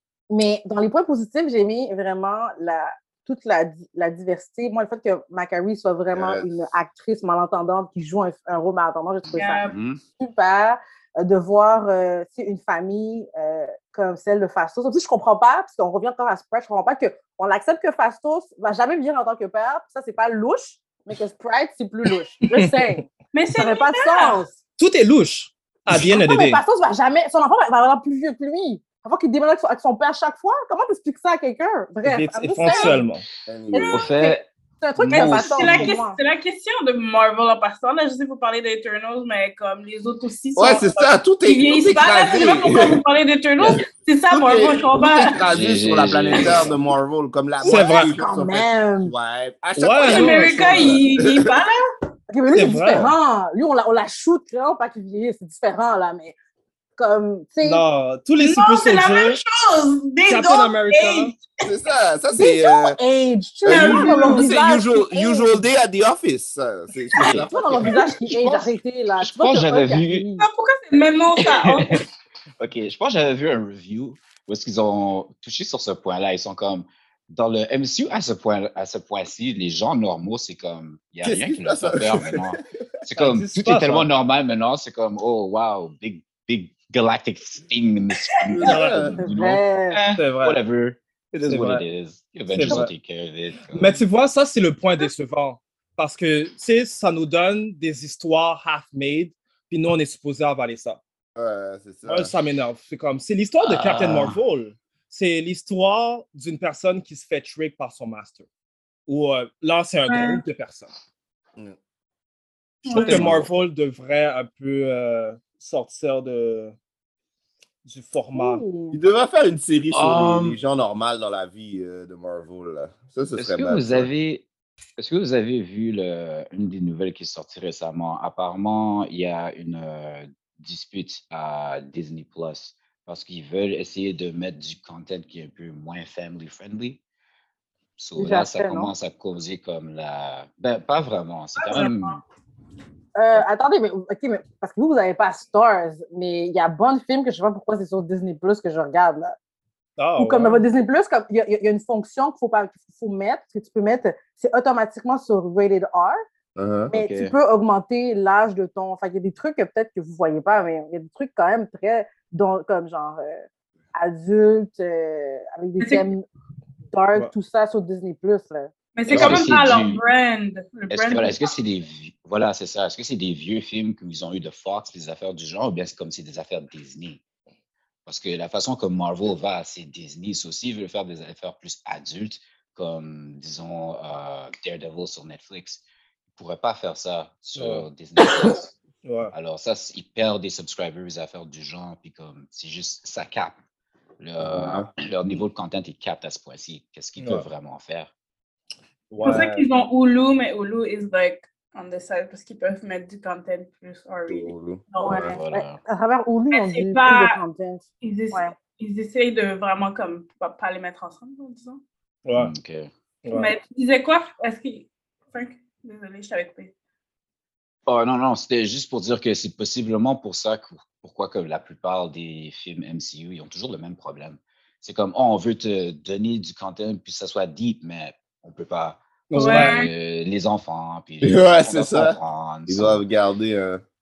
Mais dans les points positifs, j'ai mis vraiment la, toute la, la diversité. Moi, le fait que Macari soit vraiment Yes. une actrice malentendante qui joue un, un rôle malentendant, j'ai trouvé ça Yeah. Mhm. super euh, de voir euh, une famille euh, comme celle de Fastos. En plus, je comprends pas, parce qu'on revient encore à Sprite, je comprends pas qu'on accepte que Fastos va jamais venir en tant que père, ça, c'est pas louche, mais que Sprite, c'est plus louche. Je sais. Mais ça n'aurait pas de sens. Tout est louche. À the end of the day. Fastos va jamais, son enfant va, avoir plus vieux que lui. Avant qu'il déménage avec son- père chaque fois, comment t'expliques ça à quelqu'un? Bref. Éventuellement. Au fait, c'est la, la question de Marvel en passant. Là, je sais que vous parlez d'Eternals, mais comme les autres aussi. Ouais, sont- c'est ça. Tout est, Ils tout est pas, là, c'est pas pourquoi vous parlez d'Eternals. C'est ça, Tout est, Marvel, je tout comprends. est écrasé J'ai- sur la planète Terre de Marvel. Comme la C'est vrai. Quand même. Ouais. À chaque Ouais, fois, America, il il est pas là. Ok, mais lui, C'est différent. Lui, on la, on la shoot, là, pas qu'il vieillit, c'est différent, là, mais comme, tu sais, Non, tous les super c'est la même soldiers, chose. Des Captain America. age. C'est ça. Ça, they c'est. don't euh, age. Tu euh, sais, usual- dans c'est usual, usual day at the office. C'est vois dans leur visage qui Je age, pense- arrêtez, là. je vois pense que j'avais vu-. Ah, Pourquoi c'est le même nom, ça? Oh, OK, je pense que j'avais vu un review où est-ce qu'ils ont touché sur ce point-là. Ils sont comme, dans le MCU, à ce point à ce point-ci, les gens normaux, c'est comme, il n'y a rien qui leur fait peur maintenant. C'est comme, tout est tellement ça. normal maintenant. C'est comme, oh, wow, big, big galactic thing C'est vrai. Eh, C'est vrai. Whatever. It is C'est what vrai. it is. Will take care of it. Comme- Mais tu vois, ça, c'est le point décevant. Parce que, tu sais, ça nous donne des histoires half-made, puis nous, on est supposé avaler ça. Ouais, c'est ça. Ça m'énerve. C'est comme, c'est l'histoire de Captain Ah. Marvel. C'est l'histoire d'une personne qui se fait trick par son master. Ou euh, là, c'est un Ouais. groupe de personnes. Je trouve que. Marvel devrait un peu euh, sortir de, du format. Il devrait faire une série sur Um, les, les gens normaux dans la vie euh, de Marvel. Là. Ça, ce Est-ce serait que mal, vous ça. avez est-ce que vous avez vu le, une des nouvelles qui est sortie récemment? Apparemment, il y a une euh, dispute à Disney Plus parce qu'ils veulent essayer de mettre du content qui est un peu moins family friendly. So, là, ça fait, non? commence à causer comme la. Ben, pas vraiment. C'est quand même. Euh, attendez, mais, ok, mais parce que vous, vous n'avez pas Stars, mais il y a bon film que je sais pas pourquoi c'est sur Disney Plus que je regarde, là. Ah, Ou comme ouais. dans votre Disney Plus, comme il y, a- il y a une fonction qu'il faut, pas- qu'il faut mettre, que tu peux mettre, c'est automatiquement sur Rated R, Uh-huh. mais tu peux augmenter l'âge de ton. Enfin, il y a des trucs que peut-être que vous ne voyez pas, mais il y a des trucs quand même très, dont- comme genre euh, adulte, euh, avec des thèmes dark, Ouais. tout ça sur Disney Plus, là. Mais c'est quand même pas leur du- brand. Le Est-ce que voilà, c'est des vi- voilà, c'est ça. Est-ce que c'est des vieux films qu'ils ont eu de Fox, des affaires du genre, ou bien c'est comme c'est des affaires Disney? Parce que la façon comme Marvel va, c'est Disney. So, s'ils veulent faire des affaires plus adultes, comme disons euh, Daredevil sur Netflix, ils ne pourraient pas faire ça sur Ouais. Disney. Plus. Ouais. Alors ça, ils perdent des subscribers, affaires du genre, puis comme c'est juste ça capte. Leur, leur niveau de content est capte à ce point-ci. Qu'est-ce qu'ils peuvent vraiment faire? C'est pour ça qu'ils ont Hulu, mais Hulu is like on the side parce qu'ils peuvent mettre du content plus. Donc, Ouais, ouais. voilà. À travers Hulu, Mais on c'est dit pas- plus de content. Ils, essa- Ouais. ils essayent de vraiment comme pas, les mettre ensemble, disons. Ouais. Ok. Ouais. Mais tu disais quoi? Est-ce que. Frank, désolé, je t'avais coupé. Oh non, non, c'était juste pour dire que c'est possiblement pour ça que pourquoi que la plupart des films MCU, ils ont toujours le même problème. C'est comme, oh, on veut te donner du content, puis que ça soit deep, mais on peut pas. Ouais. euh, les enfants, puis... Ouais, c'est ça. comprendre, Ils ça. doivent garder un.